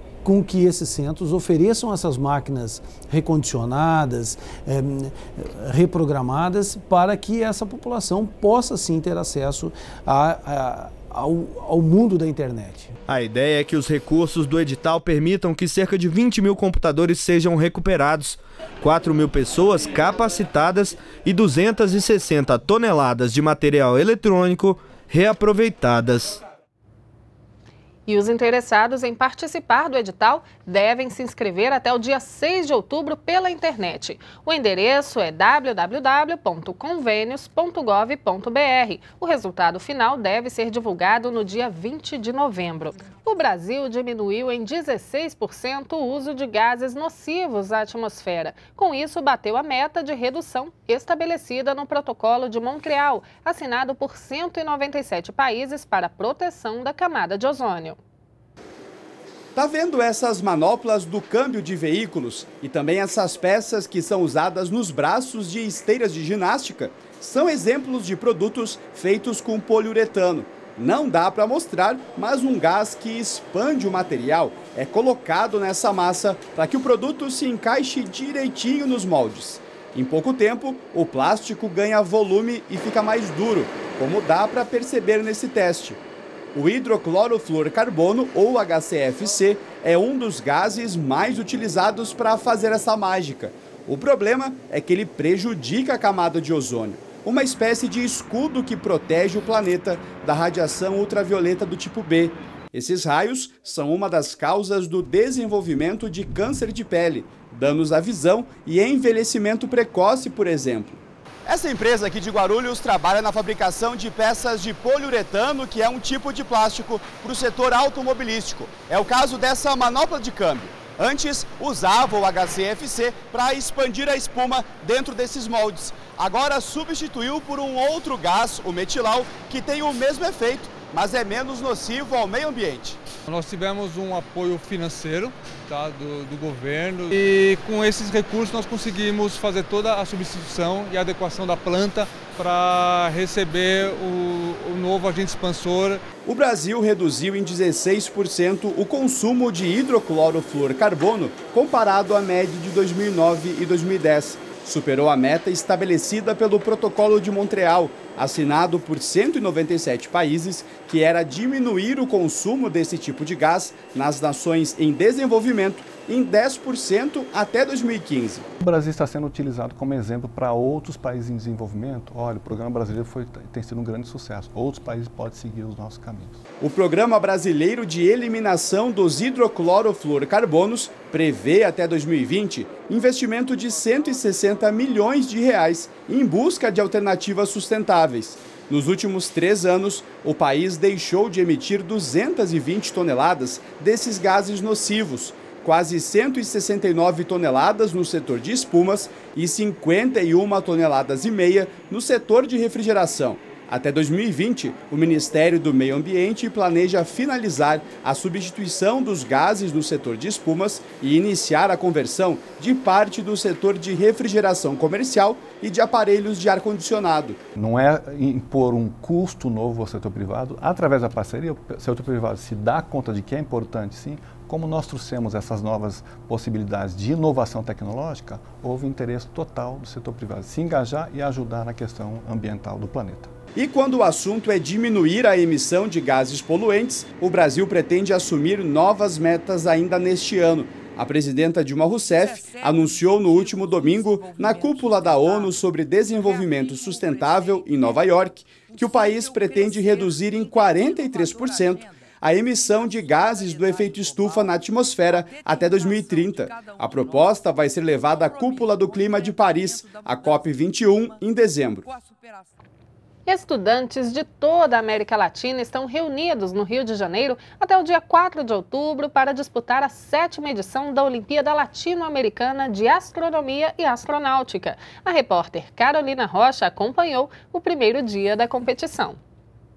com que esses centros ofereçam essas máquinas recondicionadas, é, reprogramadas, para que essa população possa sim ter acesso a, a ao, ao, mundo da internet. A ideia é que os recursos do edital permitam que cerca de 20 mil computadores sejam recuperados, 4 mil pessoas capacitadas e 260 toneladas de material eletrônico reaproveitadas. E os interessados em participar do edital devem se inscrever até o dia 6 de outubro pela internet. O endereço é www.convênios.gov.br. O resultado final deve ser divulgado no dia 20 de novembro. O Brasil diminuiu em 16% o uso de gases nocivos à atmosfera. Com isso, bateu a meta de redução estabelecida no Protocolo de Montreal, assinado por 197 países para a proteção da camada de ozônio. Tá vendo essas manoplas do câmbio de veículos e também essas peças que são usadas nos braços de esteiras de ginástica? São exemplos de produtos feitos com poliuretano. Não dá para mostrar, mas um gás que expande o material é colocado nessa massa para que o produto se encaixe direitinho nos moldes. Em pouco tempo, o plástico ganha volume e fica mais duro, como dá para perceber nesse teste. O hidroclorofluorcarbono, ou HCFC, é um dos gases mais utilizados para fazer essa mágica. O problema é que ele prejudica a camada de ozônio, uma espécie de escudo que protege o planeta da radiação ultravioleta do tipo B. Esses raios são uma das causas do desenvolvimento de câncer de pele, danos à visão e envelhecimento precoce, por exemplo. Essa empresa aqui de Guarulhos trabalha na fabricação de peças de poliuretano, que é um tipo de plástico para o setor automobilístico. É o caso dessa manopla de câmbio. Antes usava o HCFC para expandir a espuma dentro desses moldes. Agora substituiu por um outro gás, o metilau, que tem o mesmo efeito, mas é menos nocivo ao meio ambiente. Nós tivemos um apoio financeiro tá, do, do, governo e com esses recursos nós conseguimos fazer toda a substituição e adequação da planta para receber o, o novo agente expansor. O Brasil reduziu em 16% o consumo de hidroclorofluorcarbono comparado à média de 2009 e 2010 superou a meta estabelecida pelo Protocolo de Montreal, assinado por 197 países, que era diminuir o consumo desse tipo de gás nas nações em desenvolvimento em 10% até 2015. O Brasil está sendo utilizado como exemplo para outros países em desenvolvimento. Olha, o programa brasileiro foi, tem sido um grande sucesso. Outros países podem seguir os nossos caminhos. O Programa Brasileiro de Eliminação dos Hidroclorofluorcarbonos prevê até 2020 investimento de 160 milhões de reais em busca de alternativas sustentáveis. Nos últimos três anos, o país deixou de emitir 220 toneladas desses gases nocivos, quase 169 toneladas no setor de espumas e 51 toneladas e meia no setor de refrigeração. Até 2020, o Ministério do Meio Ambiente planeja finalizar a substituição dos gases no setor de espumas e iniciar a conversão de parte do setor de refrigeração comercial e de aparelhos de ar-condicionado. Não é impor um custo novo ao setor privado, através da parceria, o setor privado se dá conta de que é importante, sim, como nós trouxemos essas novas possibilidades de inovação tecnológica, houve interesse total do setor privado se engajar e ajudar na questão ambiental do planeta. E quando o assunto é diminuir a emissão de gases poluentes, o Brasil pretende assumir novas metas ainda neste ano. A presidenta Dilma Rousseff anunciou no último domingo, na cúpula da ONU sobre desenvolvimento sustentável em Nova York, que o país pretende reduzir em 43% a emissão de gases do efeito estufa na atmosfera até 2030. A proposta vai ser levada à cúpula do clima de Paris, a COP21, em dezembro. Estudantes de toda a América Latina estão reunidos no Rio de Janeiro até o dia 4 de outubro para disputar a sétima edição da Olimpíada Latino-Americana de Astronomia e Astronáutica. A repórter Carolina Rocha acompanhou o primeiro dia da competição.